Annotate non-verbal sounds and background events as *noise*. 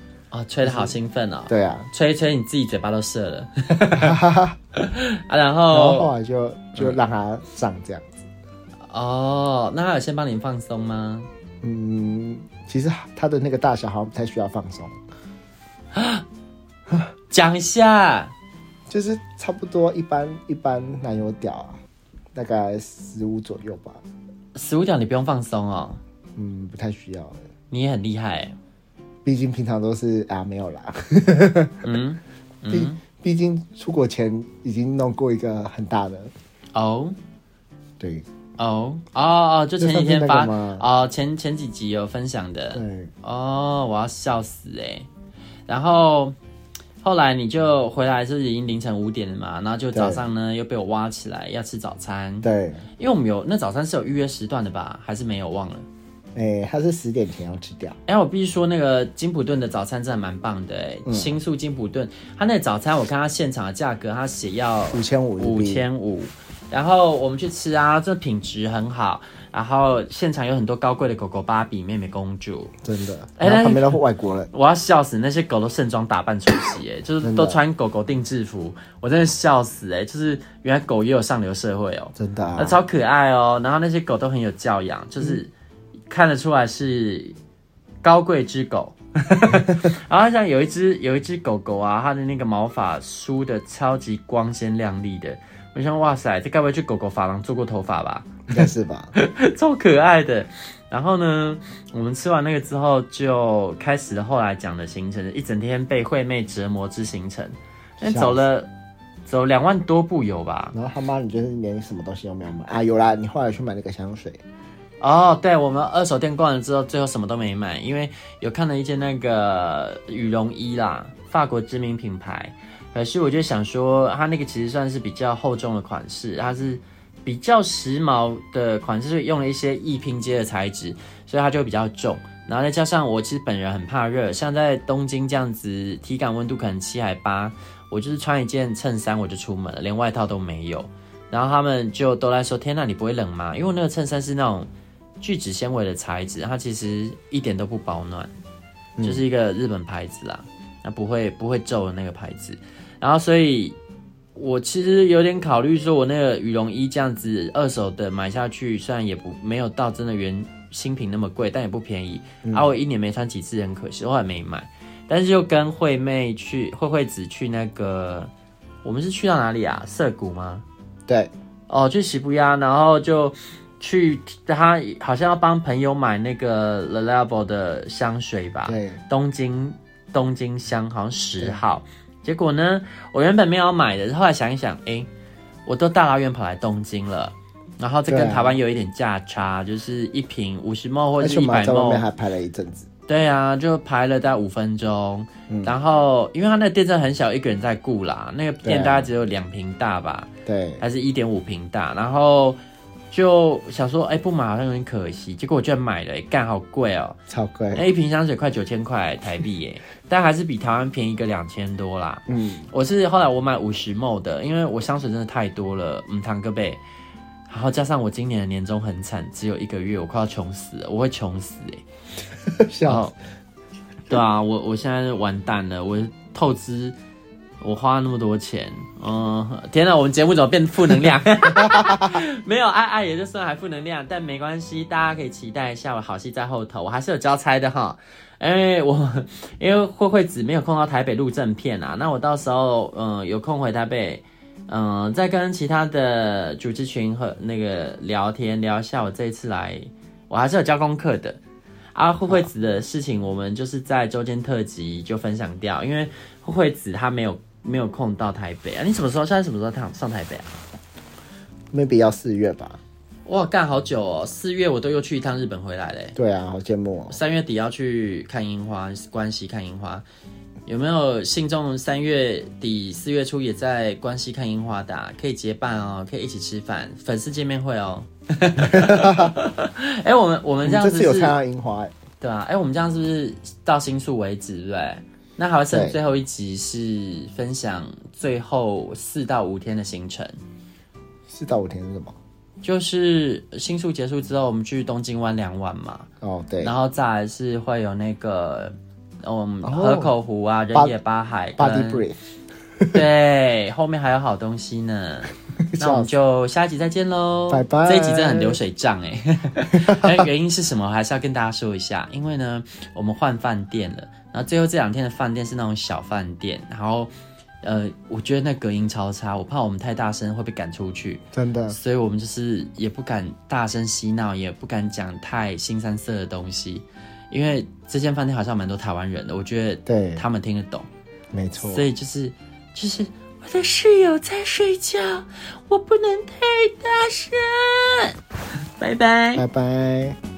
哦，吹的好兴奋哦，对啊，吹一吹你自己嘴巴都射 *laughs* 了 *laughs* 哈哈哈啊，然然后后后来就就让他上这样子，哦，那他有先帮你放松吗？嗯，其实他的那个大小好像不太需要放松。讲一下，就是差不多一般一般男友屌啊，大概十五左右吧，十五秒你不用放松哦，嗯，不太需要，你也很厉害欸，毕竟平常都是啊没有啦， *laughs* 嗯毕、毕竟出国前已经弄过一个很大的，哦。对哦哦哦，就前几天就发上次那个吗哦，前前几集有分享的对，哦，我要笑死哎、然后后来你就回来，就是已经凌晨五点了嘛，然后就早上呢又被我挖起来要吃早餐，对，因为我们有那早餐是有预约时段的吧，还是没有忘了？哎、他是十点前要吃掉，哎、我必须说那个金普顿的早餐真的蛮棒的哎、嗯新宿金普顿，他那早餐我看他现场的价格，他写要五千五五千五，然后我们去吃啊，这品质很好，然后现场有很多高贵的狗狗芭比、妹妹公主，真的，哎然后旁边都是外国人，我要笑死！那些狗都盛装打扮出席、哎，就是真都的穿狗狗定制服，我真的笑死、哎，就是原来狗也有上流社会哦、真的那啊，超可爱哦、然后那些狗都很有教养，嗯就是看得出来是高贵之狗。 *laughs* 然后像有一只有一只狗狗啊，它的那个毛发梳的超级光鲜亮丽的，我想哇塞，这该不会去狗狗发廊做过头发吧？ *laughs* 应该是吧？ *laughs* 超可爱的。然后呢，我们吃完那个之后，就开始了后来讲的行程，一整天被惠妹折磨之行程。那笑死走了走两万多步有吧？然后他妈，你就是连什么东西都没有买啊？有啦，你后来去买那个香水，哦，对，我们二手店逛了之后，最后什么都没买，因为有看了一件那个羽绒衣啦，法国知名品牌，可是我就想说，它那个其实算是比较厚重的款式，它是比较时髦的款式，所以用了一些易拼接的材质，所以它就比较重。然后再加上我其实本人很怕热，像在东京这样子，体感温度可能七还八，我就是穿一件衬衫我就出门了，连外套都没有。然后他们就都在说：“天呐，你不会冷吗？”因为我那个衬衫是那种聚酯纤维的材质，它其实一点都不保暖，就是一个日本牌子啦，那不会不会皱的那个牌子。然后所以，我其实有点考虑说，我那个羽绒衣这样子二手的买下去，虽然也不没有到真的原新品那么贵，但也不便宜。而、我一年没穿几次，很可惜，后来没买。但是就跟惠妹去惠惠子去那个，我们是去到哪里啊？涩谷吗？对，哦，去喜布亚，然后就去他好像要帮朋友买那个 The Level 的香水吧，对，东京东京香好像十号。结果呢，我原本没有买的，后来想一想，诶，我都大老远跑来东京了，然后这对跟啊台湾有一点价差，就是一瓶五十梦或而者且是我一们还百在外梦面，还拍了一阵子。对啊，就排了大概五分钟，嗯然后因为他那个店真的很小，一个人在顾啦，那个对店啊大概只有两平大吧，对，还是一点五平大，然后就想说，哎、不买好像有点可惜，结果我居然买了、哎干好贵哦、超贵。那一瓶香水快九千块台币耶、 *laughs* 但还是比台湾便宜个两千多啦。嗯，我是后来我买五十 ml 的，因为我香水真的太多了，嗯，堂哥贝，然后加上我今年的年终很惨，只有一个月，我快要穷死了，我会穷死哎、笑死，嗯对啊，我我现在完蛋了，我透支，我花那么多钱，嗯，天哪，我们节目怎么变负能量？没有爱爱也就算还负能量，但没关系，大家可以期待一下，我好戏在后头，我还是有交差的哈。因为我因为慧慧子没有空到台北录正片啊，那我到时候嗯、有空回台北，嗯、再跟其他的主持群和那个聊天聊一下，我这一次来我还是有交功课的。啊，慧慧子的事情，我们就是在周间特辑就分享掉，因为慧慧子她没有没有空到台北啊。你什么时候？现在什么时候上上台北啊？ maybe 要四月吧？哇，干好久哦！四月我都又去一趟日本回来嘞，对啊，好羡慕哦。三月底要去看樱花，关西看樱花。有没有信众三月底四月初也在关西看樱花的啊、可以结伴哦，可以一起吃饭，粉丝见面会 *laughs* 哦。哎、我们我我们们这样嗯这子次有是看到樱花，对啊，哎、我们这样是不是到新宿为止，对不对？那还会剩对最后一集是分享最后四到五天的行程，四到五天是什么？就是新宿结束之后，我们去东京湾两晚嘛，哦，对，然后再来是会有那个嗯哦河口湖啊、人野八海 body 跟 breath，对，后面还有好东西呢。那 *laughs* 我们就下一集再见喽，拜拜这一集真的很流水账 *laughs* 哎、但原因是什么？我还是要跟大家说一下，因为呢，我们换饭店了，然后最后这两天的饭店是那种小饭店，然后呃，我觉得那隔音超差，我怕我们太大声会被赶出去，真的所以我们就是也不敢大声嬉闹，也不敢讲太新三色的东西，因为这间饭店好像蛮多台湾人的，我觉得对，他们听得懂。没错，所以就是就是我的室友在睡觉，我不能太大声。拜拜。拜拜。